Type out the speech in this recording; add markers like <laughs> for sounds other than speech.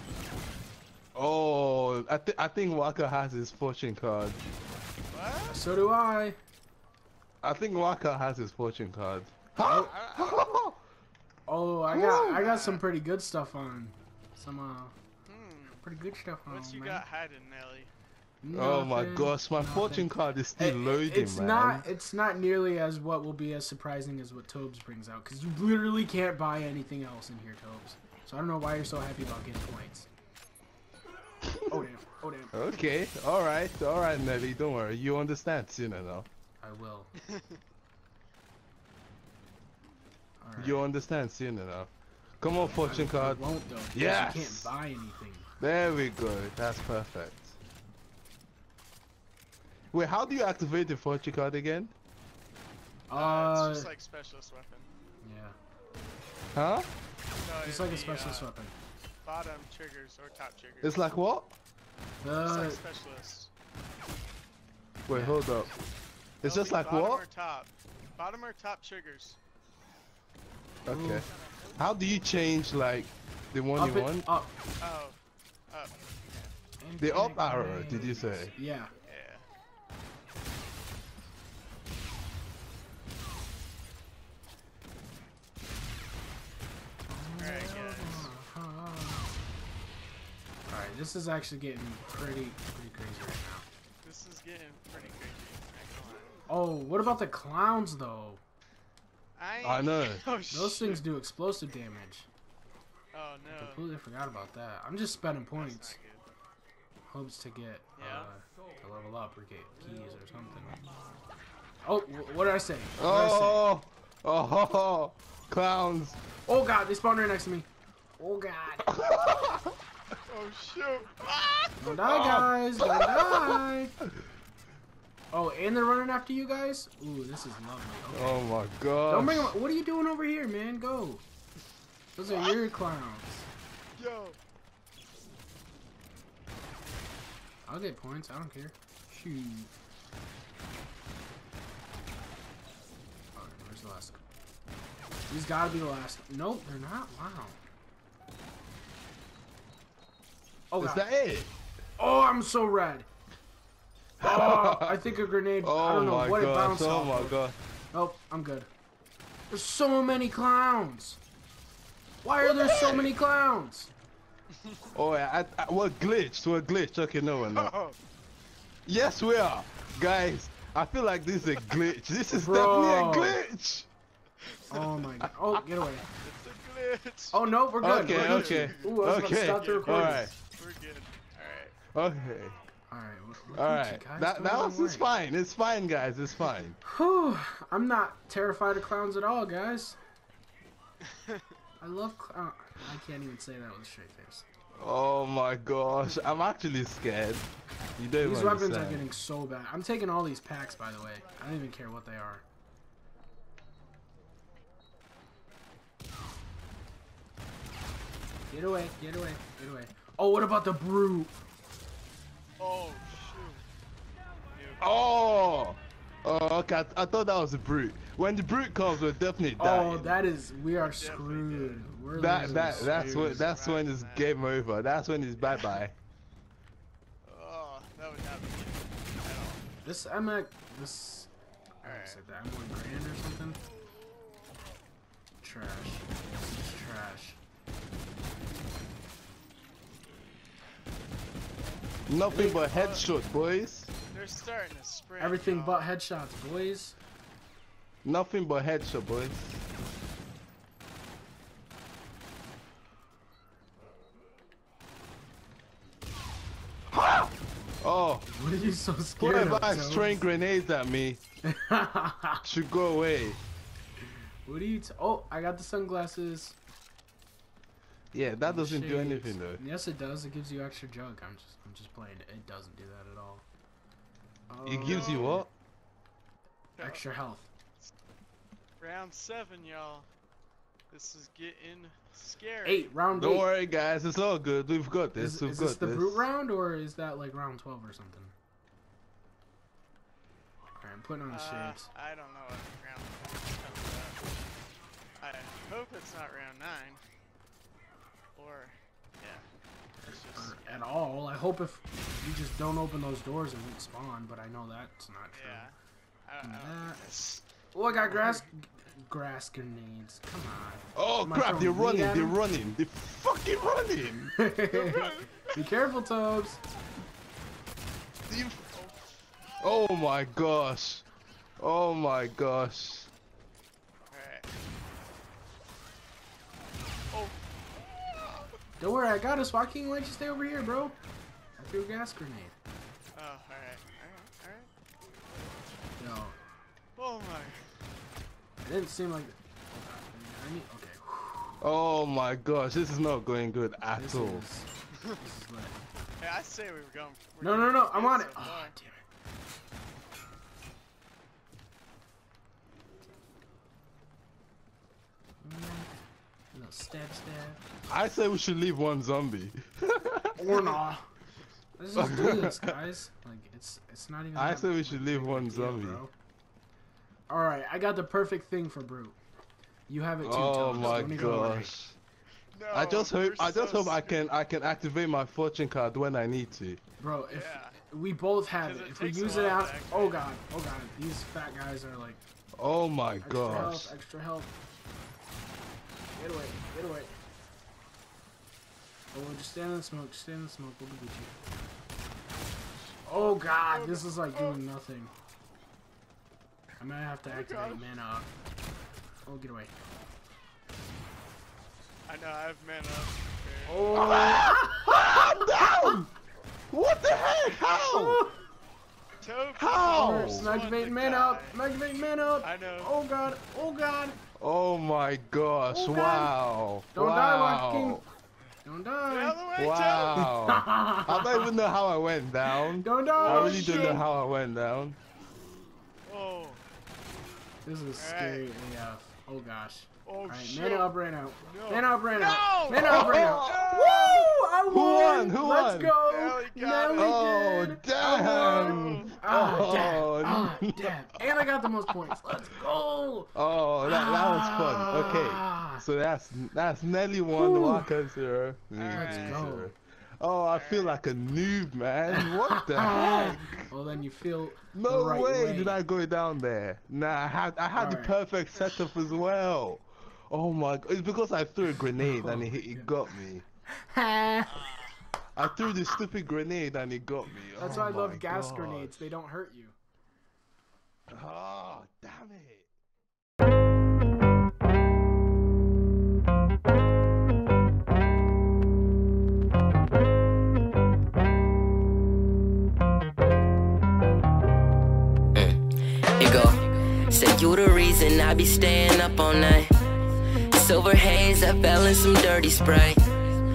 Oh, I, th- I think Wakka has his fortune card. What? So do I. I think Wakka has his fortune card. I, I, <laughs> Oh, I got I got some pretty good stuff on. Some uh, hmm. pretty good stuff on. What you man. got hiding, Nelly? Oh my gosh, my nothing. fortune card is still It- loading, it's man. not it's not nearly as what will be as surprising as what Tobes brings out because you literally can't buy anything else in here, Tobes. So I don't know why you're so happy about getting points. <laughs> Oh damn! Oh damn! Okay, alright, alright, Nelly, don't worry. You understand soon enough. I will. <laughs> Alright. You understand soon enough. Come on, fortune I card. won't though. Yes. You can't buy anything. There we go. That's perfect. Wait, how do you activate the fortune card again? Uh, Uh, it's just like specialist weapon. yeah. Huh? No, Just it'd like a specialist uh, weapon. bottom triggers or top triggers. It's like what? It's Uh, like specialist. Wait, hold up. It's It'll just be like bottom what? Or top. Bottom or top triggers. Okay. How do you change like the one up you it, want? up. Oh. Up. The up arrow, did you say? Yeah. Yeah. Alright, guys. Alright, this is actually getting pretty pretty crazy right now. This is getting pretty crazy. not gonna lie. Oh, what about the clowns though? I, I know. <laughs> Oh, Those shit. things do explosive damage. Oh no. Completely forgot about that. I'm just spending points. Hopes to get Yeah. uh, to level up or get keys or something. Oh, what did I say? What did I say? Oh, oh, clowns. Oh god, they spawned right next to me. Oh god. <laughs> Oh shoot! Ah! Don't die, guys. Don't die. Oh, and they're running after you guys? Ooh, this is lovely. Okay. Oh my god. Don't bring 'em- What are you doing over here, man? Go. Those are your clowns. Yo. I'll get points. I don't care. Shoot. Alright, where's the last? These gotta be the last. Nope, they're not. Wow. Oh, Is God. that it? oh, I'm so red. Oh, I think a grenade. Oh I don't know oh, my what it gosh, bounced oh off. my of. god. Nope, I'm good. There's so many clowns. Why are there so many clowns? Oh yeah, I, I, we're glitched, we're glitched. Okay, no we're not. Oh. Yes we are. Guys, I feel like this is a glitch. This is Bro. definitely a glitch. Oh my god. Oh, get away. It's a glitch. Oh no, we're good. Okay, we're good. okay. Ooh, I was about to Okay, stop the recording. alright. We're good. Alright. Okay. Alright, we're, we're Alright. Guys, That that was it's fine. It's fine guys, it's fine. Whew, I'm not terrified of clowns at all, guys. <laughs> I love clown. Uh, I can't even say that with a straight face. Oh my gosh. I'm actually scared. You don't These even weapons are getting so bad. I'm taking all these packs, by the way. I don't even care what they are. Get away, get away, get away. Oh, what about the brute? Oh shoot. Oh! Oh, okay. I, I thought that was a brute. When the brute comes, we're definitely dying. Oh, that is we are screwed. We're that losing that that's screwed. when that's when it's game over. That's when it's bye bye. Oh, that would not be good at all. This I'm at this. I Alright. said that I'm one grand or something. Trash. This is trash. Nothing but headshots, boys. They're starting to spread. Everything y'all. but headshots, boys. Nothing but headshot, boys. Oh, What are you so scared whoever of? is throwing grenades at me what <laughs> should go away. What are you? T- oh, I got the sunglasses. Yeah, that doesn't do anything though. Yes, it does. It gives you extra junk. I'm just, I'm just playing. It It doesn't do that at all. It gives Oh, you what? extra health. Round seven, y'all. This is getting scary. Eight round Don't eight. worry, guys. It's all good. We've got this. Is, We've is got this the this. brute round or is that like round twelve or something? Alright, I'm putting on Uh, shades. I don't know what round. I hope it's not round nine. Or, yeah. Just, Or at all. I hope if you just don't open those doors, it won't spawn. But I know that's not true. yeah. I, don't- I don't That- think this. Oh, I got grass, grass grenades. Come on. Oh Am crap! They're running. They're running. They're fucking running. <laughs> Be careful, Tobes. They- Oh my gosh. Oh my gosh. Alright. Oh, Don't worry, I got us. Why can't you like just stay over here, bro? I threw a gas grenade. oh, alright. Alright, alright. Yo, Oh my. it didn't seem like. I mean, okay. Oh my gosh. This is not going good at This all. is. <laughs> This is lit. Hey, I say we were going. we're No, no, doing no! I'm good on so. Oh, damn it. Stab stab. I say we should leave one zombie. <laughs> Or nah. Let's just do this, guys. Like it's it's not even. I that say we should leave one deal, zombie. bro. All right, I got the perfect thing for Brute. You have it too. oh Thomas. my Don't even worry. gosh. No, I just hope you're I just so hope I can I can activate my fortune card when I need to. Bro, if Yeah. we both have it, it if we use it out, oh god, oh god, these fat guys are like Oh my extra gosh. health, extra health. Get away, get away. Oh, just stand in the smoke, just stand in the smoke. We'll be Gucci. Oh god, this is like doing nothing. I might have to oh activate God. mana up. Oh, get away. I know, I have mana up. Oh, oh. <laughs> I'm down! What the heck? How? Toad, How? you're the first one activate to mana up, die. activate mana up. I know. Oh god, oh god. Oh my gosh! Oh, wow! Don't wow. die, Joaquin. Don't Get out of die. the way, Wow! I don't even know how I went down. Don't die. I die. really don't know how I went down. Oh, This is scary AF. Oh gosh. oh Alright, shit. mana up ran out. No. Mana up ran out. No! Mana up ran out. Oh! Woo! I Who won? Who Let's won? go. Nelly got it. Nelly Oh did. damn! Ah, Oh, damn. Ah, damn. And I got the most points. Let's go. Oh, that, that was fun. Okay, Ah. so that's that's Nelly one, Whew. Wakka zero, Let's go. Oh, I feel like a noob, man. What the heck? Well, then you feel No the right way, way. did I go down there. Nah, I had I had the Alright. perfect setup as well. Oh my god, it's because I threw a grenade and it, it <laughs> got me. <laughs> I threw this stupid grenade and it got me. That's oh why I love gas God. grenades. They don't hurt you. Oh, damn it. Eh. You go. Say you the reason I be staying up all night. Silver haze, I fell in some dirty spray.